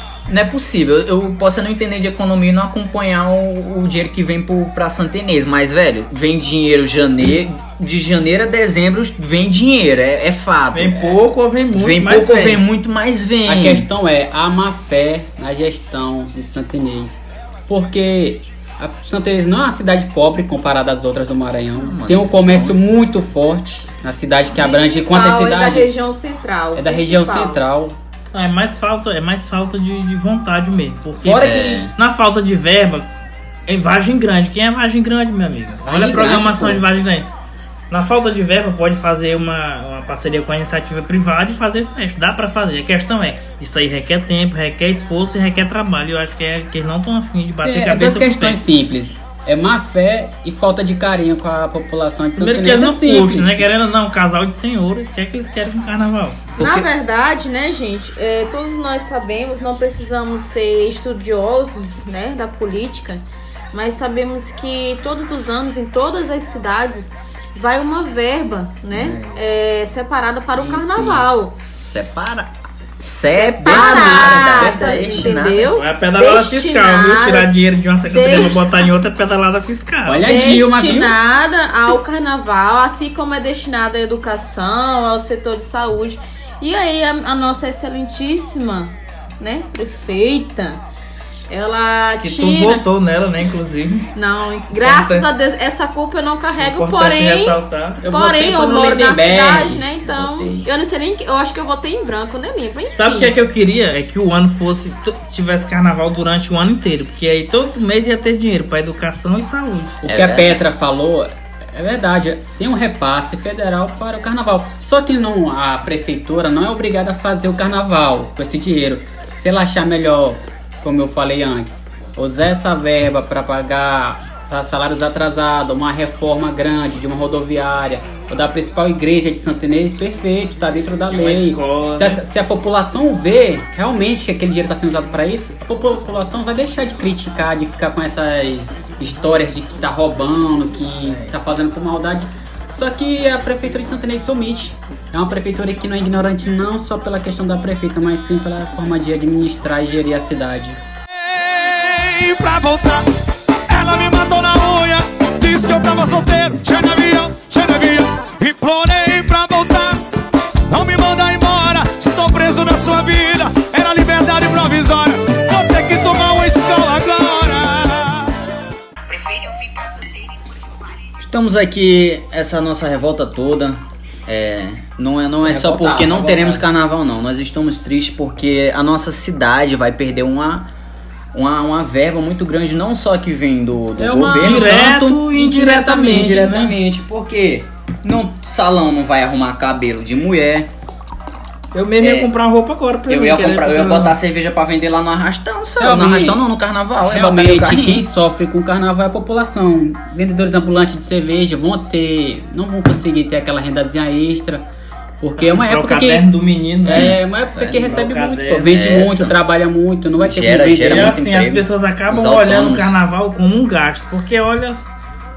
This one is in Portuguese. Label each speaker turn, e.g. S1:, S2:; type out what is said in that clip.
S1: não é possível. Eu posso não entender de economia e não acompanhar o, o dinheiro que vem pro, pra Santa Inês. Mas, velho, vem dinheiro janeiro, de janeiro a dezembro, vem dinheiro. É, é fato.
S2: Vem pouco ou vem muito?
S1: Vem
S2: mas
S1: pouco ou vem muito, mas vem.
S3: A questão é a má fé na gestão de Santinês. Porque A Santarês não é uma cidade pobre comparada às outras do Maranhão.
S1: Hum,
S3: Tem um
S1: mas-
S3: comércio muito forte na cidade que abrange quantas
S4: Principal É da
S3: cidades?
S4: região central.
S3: É da região
S4: principal.
S3: central.
S2: Não, é mais falta, é mais falta de, de vontade mesmo. Porque
S3: Fora
S1: É.
S3: que.
S2: na falta de verba, é Vagem Grande. Quem é Vagem Grande, meu amigo? Olha a
S3: Grande,
S2: programação
S3: pô.
S2: de Vagem Grande. Na falta de verba, pode fazer uma, uma parceria com a iniciativa privada e fazer festa. Dá pra fazer. A questão é, isso aí requer tempo, requer esforço e requer trabalho. Eu acho que, é, que eles não estão afim de bater
S3: É, duas
S2: cabeça com
S3: questões
S2: festa.
S3: simples. É má fé e falta de carinho com a população de
S2: Primeiro que eles
S3: Santarês.
S2: não
S3: é simples.
S2: curtem, né? Querendo ou não, um casal de senhores, o que é que eles querem com carnaval?
S4: Na
S1: Porque-
S4: verdade, né, gente, é, todos nós sabemos, não precisamos ser estudiosos, né, da política, mas sabemos que todos os anos, em todas as cidades, vai uma verba, né, é, separada para o
S3: Sim,
S4: carnaval.
S1: Separa.
S4: Paradas,
S1: Separada. destinada.
S4: tá, entendeu?
S2: É a pedalada fiscal, viu? Tirar
S4: Destinada-
S2: dinheiro de uma secretaria e
S4: Desti-
S2: botar em outra é pedalada fiscal.
S3: Olha a Dilma, viu?
S4: destinada ao carnaval, assim como é destinada à educação, ao setor de saúde. E aí a, a nossa excelentíssima, né, prefeita, ela
S2: Que tu
S4: tira.
S2: votou nela, né, inclusive.
S4: Não, graças
S2: Importante-
S4: a Deus, essa culpa eu não carrego,
S2: Importante
S4: porém.
S2: ressaltar.
S3: Eu
S4: porém,
S3: votei foi
S4: eu
S3: no
S4: moro na
S3: Lindenberg.
S4: cidade, né? Então,
S3: Votei.
S4: eu não sei nem. que- Eu acho que eu votei em branco, eu nem lembro. Enfim.
S2: Sabe o que é que eu queria? É que o ano fosse. t- tivesse carnaval durante o ano inteiro. Porque aí todo mês ia ter dinheiro pra educação e saúde.
S3: O
S1: É
S3: que a
S1: verdade.
S3: Petra falou é verdade. Tem um repasse federal para o carnaval. Só que não, a prefeitura não é obrigada a fazer o carnaval com esse dinheiro. Se ela achar melhor, como eu falei antes, usar essa verba para pagar pra salários atrasados, uma reforma grande de uma rodoviária, ou da principal igreja de Santa Inês, perfeito, tá dentro da
S2: E uma
S3: lei.
S2: escola,
S3: Se
S2: né?
S3: a, se a população vê realmente que aquele dinheiro está sendo usado para isso, a popu- população vai deixar de criticar, de ficar com essas histórias de que tá roubando, que tá fazendo por maldade. Só que a prefeitura de Santa Inês se omite. É uma prefeitura que não é ignorante não só pela questão da prefeita, mas sim pela forma de administrar e gerir a cidade.
S5: Ei, pra voltar, ela me matou na unha. Disse que eu tava solteiro, cheio de avião, cheio de avião. Implorei pra voltar, não me manda embora. Estou preso na sua vida, era liberdade provisória. Vou ter que tomar uma escola agora.
S1: Estamos aqui, essa nossa revolta toda. É, não é, não é só
S3: Revoltado,
S1: porque não
S3: revoltado.
S1: teremos carnaval, não. Nós estamos tristes porque a nossa cidade vai perder uma, uma, uma verba muito grande, não só que vem do, do
S3: É uma-
S1: governo, né?
S2: Direto
S1: tanto
S2: e indiretamente, né?
S1: Indiretamente, porque não, salão não vai arrumar cabelo de mulher.
S2: Eu mesmo
S1: É.
S2: ia comprar uma roupa agora pra
S1: Eu
S2: mim,
S1: ia,
S2: querer-
S1: comprar, eu ia botar cerveja pra vender lá no arrastão, sabe? No
S3: Realmente.
S1: arrastão não, no carnaval. Eu ia botar meu
S3: Realmente,
S1: carrinho.
S3: quem sofre com o carnaval é a população. Vendedores ambulantes de cerveja vão ter, não vão conseguir ter aquela rendazinha extra, porque é uma
S2: Comprar o
S3: época que
S2: caderno do menino, né?
S3: É, uma época
S1: É,
S3: que recebe
S2: trocar
S3: muito, pô.
S2: dessa.
S3: Vende
S1: Essa.
S3: muito, trabalha muito, não vai ter
S1: Gera-
S3: como
S1: gera
S2: E
S3: vender.
S1: muito.
S2: assim,
S1: emprego,
S2: as pessoas acabam
S1: os
S2: olhando o
S1: autônomos.
S2: carnaval como um gasto, porque olha,